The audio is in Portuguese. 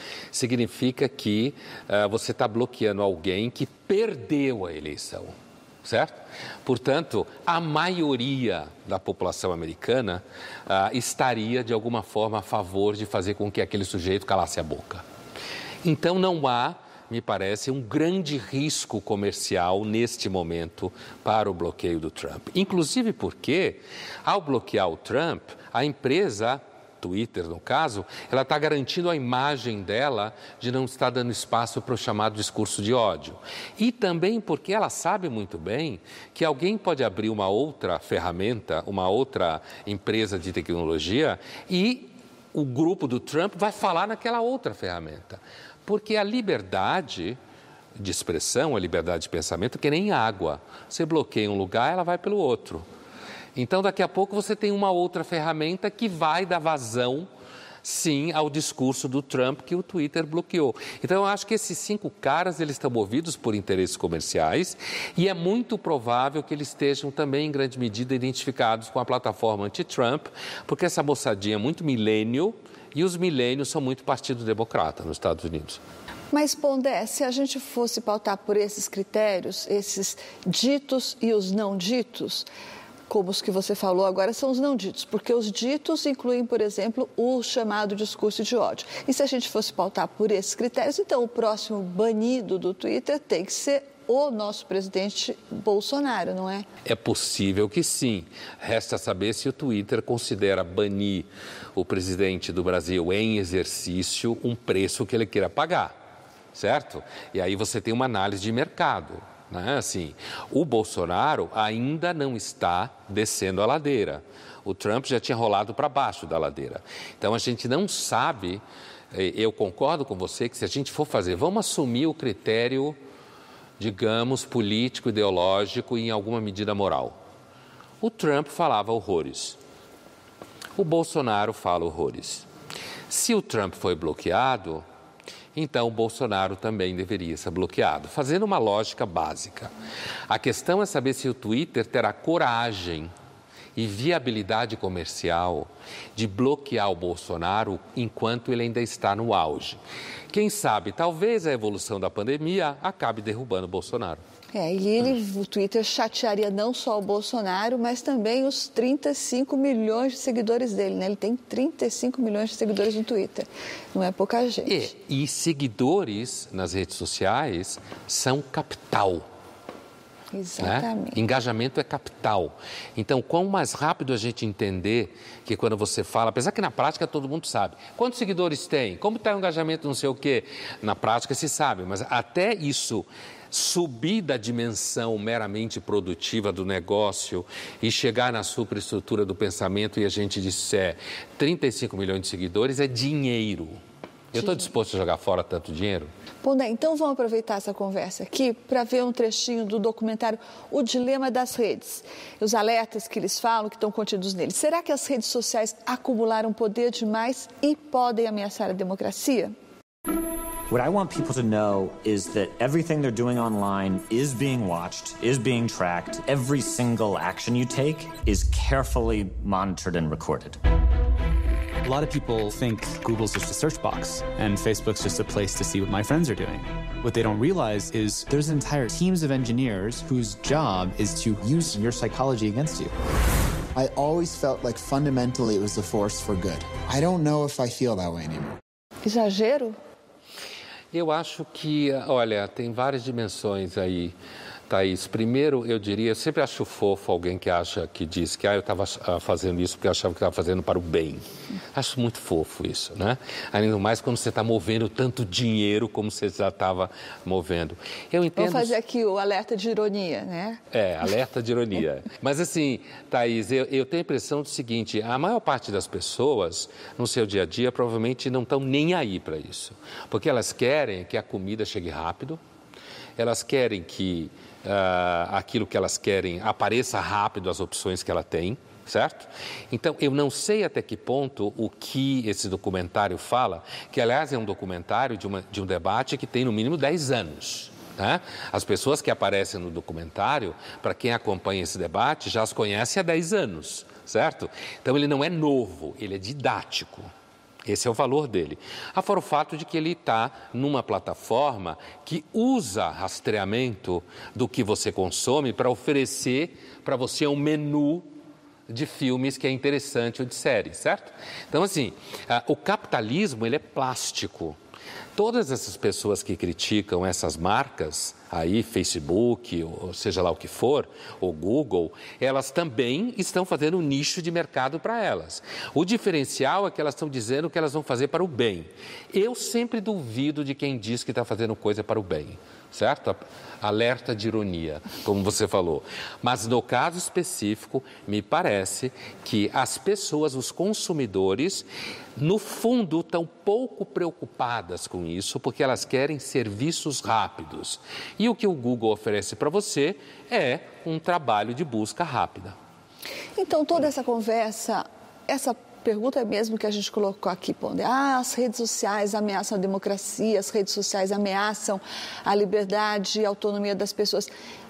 significa que uh, você está bloqueando alguém que perdeu a eleição, certo? Portanto, a maioria da população americana uh, estaria de alguma forma a favor de fazer com que aquele sujeito calasse a boca. Então, não há me parece, um grande risco comercial neste momento para o bloqueio do Trump. Inclusive porque, ao bloquear o Trump, a empresa Twitter, no caso, ela está garantindo a imagem dela de não estar dando espaço para o chamado discurso de ódio. E também porque ela sabe muito bem que alguém pode abrir uma outra ferramenta, uma outra empresa de tecnologia e o grupo do Trump vai falar naquela outra ferramenta. Porque a liberdade de expressão, a liberdade de pensamento, é que nem água. Você bloqueia um lugar, ela vai pelo outro. Então, daqui a pouco você tem uma outra ferramenta que vai dar vazão, sim, ao discurso do Trump que o Twitter bloqueou. Então, eu acho que esses cinco caras, eles estão movidos por interesses comerciais e é muito provável que eles estejam também, em grande medida, identificados com a plataforma anti-Trump, porque essa moçadinha é muito milênio e os milênios são muito Partido Democrata nos Estados Unidos. Mas, Pondé, se a gente fosse pautar por esses critérios, esses ditos e os não ditos, como os que você falou agora, são os não ditos, porque os ditos incluem, por exemplo, o chamado discurso de ódio. E se a gente fosse pautar por esses critérios, então o próximo banido do Twitter tem que ser o nosso presidente Bolsonaro, não é? É possível que sim. Resta saber se o Twitter considera banir o presidente do Brasil em exercício um preço que ele queira pagar, certo? E aí você tem uma análise de mercado. Né? Assim, o Bolsonaro ainda não está descendo a ladeira. O Trump já tinha rolado para baixo da ladeira. Então a gente não sabe. Eh, eu concordo com você que se a gente for fazer, vamos assumir o critério, digamos, político, ideológico e em alguma medida moral. O Trump falava horrores. O Bolsonaro fala horrores. Se o Trump foi bloqueado, então o Bolsonaro também deveria ser bloqueado, fazendo uma lógica básica. A questão é saber se o Twitter terá coragem e viabilidade comercial de bloquear o Bolsonaro enquanto ele ainda está no auge. Quem sabe, talvez a evolução da pandemia acabe derrubando o Bolsonaro. É, e ele, o Twitter chatearia não só o Bolsonaro, mas também os 35 milhões de seguidores dele, né? Ele tem 35 milhões de seguidores no Twitter. Não é pouca gente. E, e seguidores nas redes sociais são capital. Exatamente. Né? Engajamento é capital. Então, quanto mais rápido a gente entender que quando você fala, apesar que na prática todo mundo sabe, quantos seguidores tem, como está o engajamento, não sei o quê, na prática se sabe, mas até isso subir da dimensão meramente produtiva do negócio e chegar na superestrutura do pensamento e a gente disser 35 milhões de seguidores é dinheiro. Eu estou disposto a jogar fora tanto dinheiro? Pondé, então vamos aproveitar essa conversa aqui para ver um trechinho do documentário O Dilema das Redes. Os alertas que eles falam, que estão contidos nele. Será que as redes sociais acumularam poder demais e podem ameaçar a democracia? What I want people to know is that everything they're doing online is being watched, is being tracked. Every single action you take is carefully monitored and recorded. A lot of people think Google's just a search box and Facebook's just a place to see what my friends are doing. What they don't realize is there's entire teams of engineers whose job is to use your psychology against you. I always felt like fundamentally it was a force for good. I don't know if I feel that way anymore. Exagero? Eu acho que, olha, tem várias dimensões aí. Thaís, primeiro eu diria, eu sempre acho fofo alguém que acha, que diz que ah, eu estava ah, fazendo isso porque eu achava que estava fazendo para o bem. Acho muito fofo isso, né? Ainda mais quando você está movendo tanto dinheiro como você já estava movendo. Eu entendo... Vamos fazer aqui o alerta de ironia, né? É, alerta de ironia. Mas assim, Thaís, eu, eu tenho a impressão do seguinte, a maior parte das pessoas, no seu dia a dia, provavelmente não estão nem aí para isso. Porque elas querem que a comida chegue rápido, elas querem que aquilo que elas querem apareça rápido as opções que ela tem, certo? Então, eu não sei até que ponto o que esse documentário fala, que aliás é um documentário de, uma, de um debate que tem no mínimo 10 anos. Né? As pessoas que aparecem no documentário, para quem acompanha esse debate, já as conhece há 10 anos, certo? Então, ele não é novo, ele é didático. Esse é o valor dele. Afora o fato de que ele está numa plataforma que usa rastreamento do que você consome para oferecer para você um menu de filmes que é interessante ou de séries, certo? Então, assim, o capitalismo ele é plástico. Todas essas pessoas que criticam essas marcas, aí Facebook, ou seja lá o que for, ou Google, elas também estão fazendo um nicho de mercado para elas. O diferencial é que elas estão dizendo que elas vão fazer para o bem. Eu sempre duvido de quem diz que está fazendo coisa para o bem certo? Alerta de ironia, como você falou. Mas no caso específico, me parece que as pessoas, os consumidores, no fundo, estão pouco preocupadas com isso, porque elas querem serviços rápidos. E o que o Google oferece para você é um trabalho de busca rápida. Então, toda essa conversa, essa pergunta mesmo que a gente colocou aqui, Ponder. Ah, as redes sociais ameaçam a democracia, as redes sociais ameaçam a liberdade e a autonomia das pessoas.